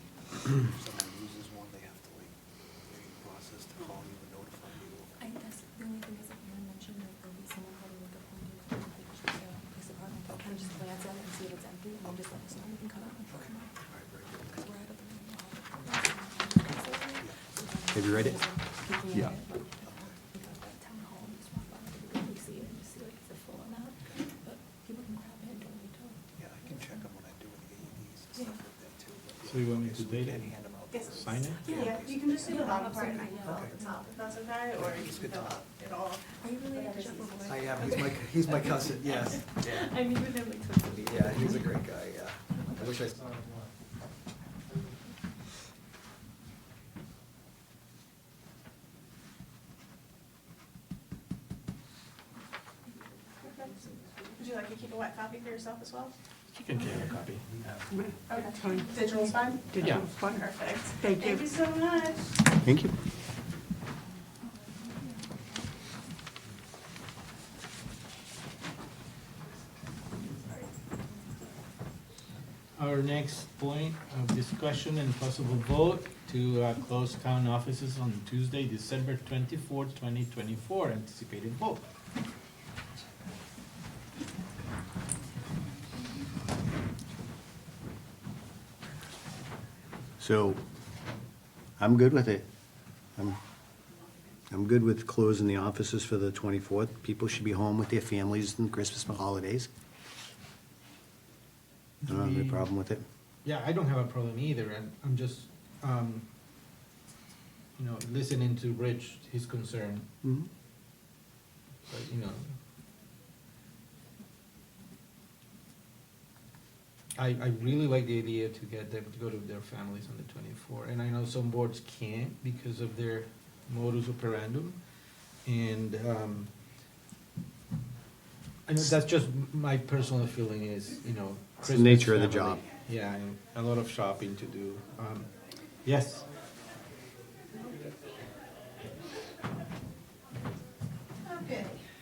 if someone uses one, they have to like, wait a process to call you and notify I you? guess the only thing is that you mentioned that there'll be someone probably with a phone booth in the police department. I'll kind of just glance at it and see if it's empty and then just let us know we can come out and pick them up. All right, very good. Because we're out of the room. Have you read it? Yeah. Town hall, just walk by, we see it and just see like it's a full amount. But people can grab it, don't need to. Yeah, I can check them when I do the AEDs and Yeah. stuff like that too. but So you want me yeah, we to date can it? hand 'em out Yes. first. Sign it? Yeah, you can just do the bottom part and I can fill out Okay. the top if that's okay, or you can fill out it all. Are you really a shuffle boy? I am, he's my, he's my cousin, yes. I mean, with them like totally. Yeah, he's a great guy, yeah. I wish I saw him. Would you like to keep a wet copy for yourself as well? You can take a copy. Okay. Digital's fine? Digital fund. Perfect. Thank you. Thank you so much. Thank you. Our next point of discussion and possible vote to uh, close town offices on Tuesday, December twenty-fourth, twenty twenty-four, anticipated vote. So, I'm good with it. I'm, I'm good with closing the offices for the twenty-fourth. People should be home with their families and Christmas and holidays. I don't have any problem with it. Yeah, I don't have a problem either, and I'm just, um, you know, listening to Rich, his concern, Mhm. but, you know. I, I really like the idea to get them to go to their families on the twenty-four, and I know some boards can't because of their modus operandum, and, um, I know that's just m- my personal feeling is, you know. It's the Christmas nature of the family. job. Yeah, and a lot of shopping to do, um, yes. Okay.